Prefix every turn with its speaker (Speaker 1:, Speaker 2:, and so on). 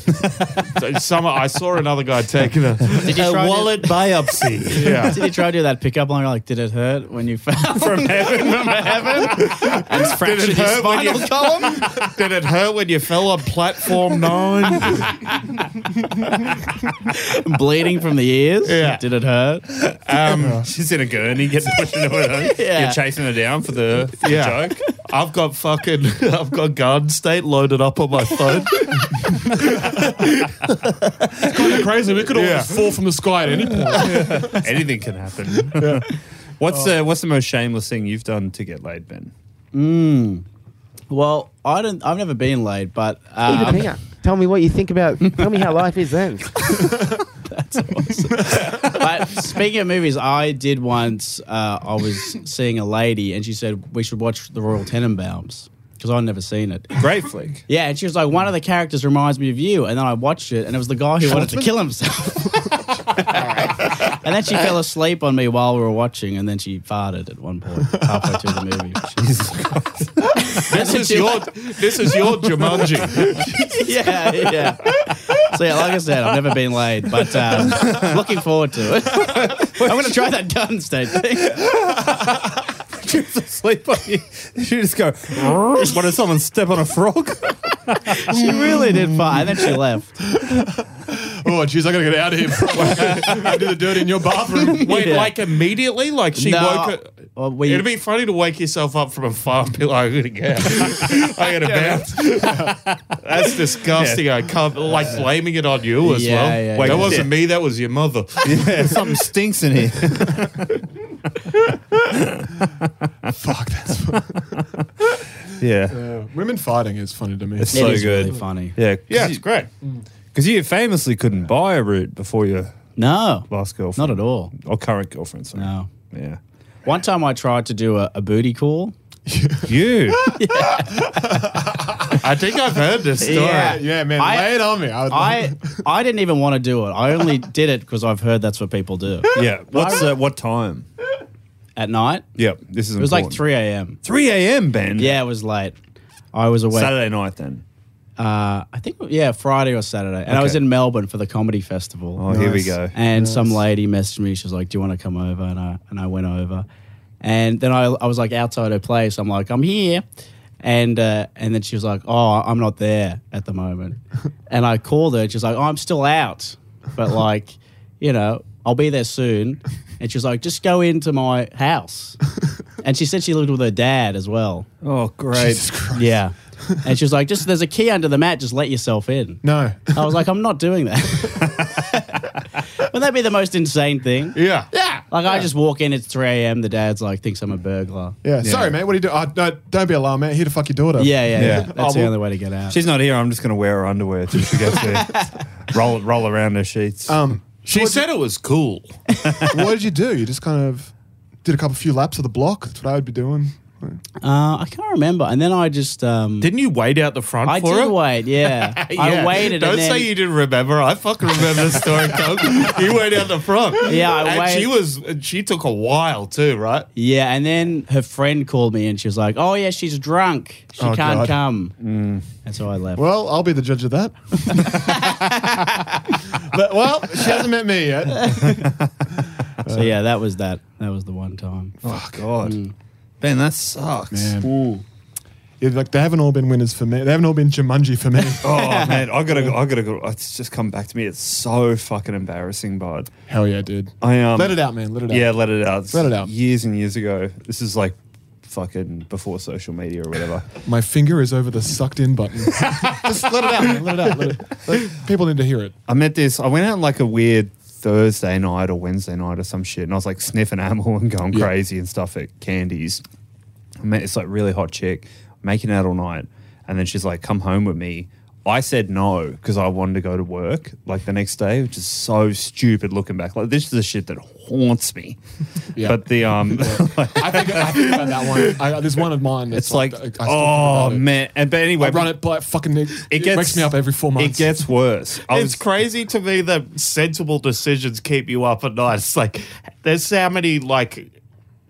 Speaker 1: So some I saw another guy taking a
Speaker 2: Did you try To,
Speaker 3: biopsy.
Speaker 1: yeah.
Speaker 2: did you try to do that pickup line? Like, did it hurt when you fell from heaven? From heaven? And fractured your
Speaker 1: hurt when
Speaker 2: spinal column?
Speaker 1: Did it hurt when you fell on platform nine?
Speaker 2: Bleeding from the ears?
Speaker 1: Yeah.
Speaker 2: Did it hurt?
Speaker 3: um, she's in a gurney, gets pushed into her.
Speaker 2: Yeah.
Speaker 3: You're chasing her down for the, for
Speaker 1: Yeah.
Speaker 3: the joke.
Speaker 1: I've got fucking I've got Garden State loaded up on my phone.
Speaker 4: Kinda crazy. We could all
Speaker 1: Yeah.
Speaker 4: just fall from the sky at any point.
Speaker 3: Anything can happen. What's
Speaker 1: Oh.
Speaker 3: the What's the most shameless thing you've done to get laid, Ben?
Speaker 2: Well, I don't. I've never been laid, but um,
Speaker 5: Peter, tell me what you think about. Tell me how life is then.
Speaker 2: but speaking of movies, I did once. Uh, I was seeing a lady, and she said we should watch The Royal Tenenbaums because I'd never seen it.
Speaker 3: Great flick.
Speaker 2: Yeah, and she was like, one of the characters reminds me of you, and then I watched it, and it was the guy who wanted to kill himself. and then she fell asleep on me while we were watching, and then she farted at one point halfway through the movie.
Speaker 1: this is your this is your Jumanji.
Speaker 2: yeah, yeah. So yeah, like I said, I've never been laid, but um, looking forward to it. I'm going to try that gun state thing.
Speaker 3: she was asleep on you. She just go, what did someone step on a frog?
Speaker 2: She really did fart, and then she left.
Speaker 4: oh, jeez, I gotta get out of here. before I I do the dirty in your bathroom.
Speaker 1: Wait,
Speaker 2: Yeah.
Speaker 1: like immediately? Like she
Speaker 2: No,
Speaker 1: woke up.
Speaker 2: well, we-
Speaker 1: It'd be funny to wake yourself up from a farm pill. I gotta get out. I gotta bounce. That's disgusting. I can't like blaming it on you as
Speaker 2: Yeah,
Speaker 1: well.
Speaker 2: yeah,
Speaker 1: Wait,
Speaker 2: yeah.
Speaker 1: that wasn't me, that was your mother.
Speaker 3: yeah, something stinks in here.
Speaker 4: Fuck, that's
Speaker 3: Yeah.
Speaker 4: uh, women fighting is funny to me.
Speaker 3: It's
Speaker 2: It
Speaker 3: so
Speaker 2: is
Speaker 3: good.
Speaker 2: really funny.
Speaker 3: Yeah. 'cause
Speaker 1: Yeah,
Speaker 3: you-
Speaker 1: it's great.
Speaker 3: Because you famously couldn't buy a root before your
Speaker 2: No,
Speaker 3: last girlfriend.
Speaker 2: not at all.
Speaker 3: Or current girlfriend, sorry.
Speaker 2: No.
Speaker 3: Yeah.
Speaker 2: One time I tried to do a, a booty call.
Speaker 3: You.
Speaker 1: I think I've heard this story.
Speaker 2: Yeah.
Speaker 4: yeah, man,
Speaker 2: I-
Speaker 4: lay it on me. I, would,
Speaker 2: I I didn't even want to do it. I only did it because I've heard that's what people do
Speaker 3: yeah. What's uh, what time?
Speaker 2: at night.
Speaker 3: Yep. This is
Speaker 2: It was like 3 a.m.
Speaker 3: 3 a.m., Ben.
Speaker 2: Yeah, it was late. I was awake.
Speaker 3: Saturday night then.
Speaker 2: Uh, I think yeah, Friday or Saturday, and I
Speaker 3: Okay.
Speaker 2: was in Melbourne for the comedy festival.
Speaker 3: Oh, here we go.
Speaker 2: And some lady messaged me. She was like, "Do you want to come over?" And I and I went over. And then I, I was like outside her place. I'm like, "I'm here," and uh, and then she was like, "Oh, I'm not there at the moment." and I called her. And she was like, "Oh, I'm still out, but like, you know, I'll be there soon." And she was like, "Just go into my house." and she said she lived with her dad as well.
Speaker 3: Oh, great.
Speaker 2: Yeah. And she was like, just there's a key under the mat, just let yourself in.
Speaker 4: no.
Speaker 2: I was like, I'm not doing that. Wouldn't that be the most insane thing?
Speaker 1: Yeah.
Speaker 2: Yeah. Like, I just walk in, it's 3 a.m. The dad's like, thinks I'm a burglar.
Speaker 4: Yeah, sorry, mate. What are you doing? Oh, no, don't be alarmed, man. Here to fuck your daughter.
Speaker 2: Yeah, yeah, yeah.
Speaker 3: Yeah.
Speaker 2: That's
Speaker 3: Oh,
Speaker 2: the
Speaker 3: well-
Speaker 2: only way to get out.
Speaker 3: She's not here. I'm just going to wear her underwear till she gets there. roll, roll around her sheets.
Speaker 4: Um,
Speaker 1: She said it was cool.
Speaker 4: what did you do? You just kind of did a couple few laps of the block. That's what I would be doing.
Speaker 2: Uh, I can't remember. And then I just um,
Speaker 1: Didn't you wait out the front
Speaker 2: I
Speaker 1: for
Speaker 2: did
Speaker 1: it?
Speaker 2: wait. Yeah, I
Speaker 1: Yeah.
Speaker 2: waited.
Speaker 1: Don't
Speaker 2: and then,
Speaker 1: say you didn't remember. I fucking remember the story, Doug. You went out the front.
Speaker 2: Yeah, I
Speaker 1: and
Speaker 2: waited-
Speaker 1: she was. and She took a while too, right?
Speaker 2: Yeah, and then her friend called me and she was like, "Oh yeah, she's drunk. She
Speaker 4: Oh,
Speaker 2: can't
Speaker 4: God.
Speaker 2: come." And so I left.
Speaker 4: Well, I'll be the judge of that. but, well, she hasn't met me yet.
Speaker 2: so yeah, that was that. That was the one time.
Speaker 3: Oh, God. Ben, that sucks.
Speaker 4: Yeah, like they haven't all been winners for me. They haven't all been Jumanji for me.
Speaker 3: Oh, man. I gotta go. I gotta go. It's just come back to me. It's so fucking embarrassing, bud.
Speaker 4: Hell yeah, dude.
Speaker 3: I um,
Speaker 4: Let it out, man. Let it out.
Speaker 3: Yeah, let it out. This
Speaker 4: Let it
Speaker 3: is
Speaker 4: out.
Speaker 3: Years and years ago. This is like fucking before social media or whatever.
Speaker 4: My finger is over the sucked in button. Just let it out, man. Let it out. Let it, let- people need to hear it.
Speaker 3: I met this. I went out on like a weird Thursday night or Wednesday night or some shit, and I was like sniffing animal and going
Speaker 4: Yeah.
Speaker 3: crazy and stuff at candies. I met this like really hot chick, making out all night, and then she's like, "Come home with me." I said no because I wanted to go to work like the next day, which is so stupid looking back. Like this is the shit that haunts me.
Speaker 4: Yeah.
Speaker 3: But the um,
Speaker 4: I think, I think about that one. I, uh, there's one of mine. That's
Speaker 3: it's like,
Speaker 4: I- I still think
Speaker 3: oh
Speaker 4: about it.
Speaker 3: man. And but anyway,
Speaker 4: I run it by fucking. It,
Speaker 3: It gets
Speaker 4: wakes me up every four months.
Speaker 3: It gets worse. I
Speaker 1: it's
Speaker 3: was-
Speaker 1: crazy to me that sensible decisions keep you up at night. It's like there's how many like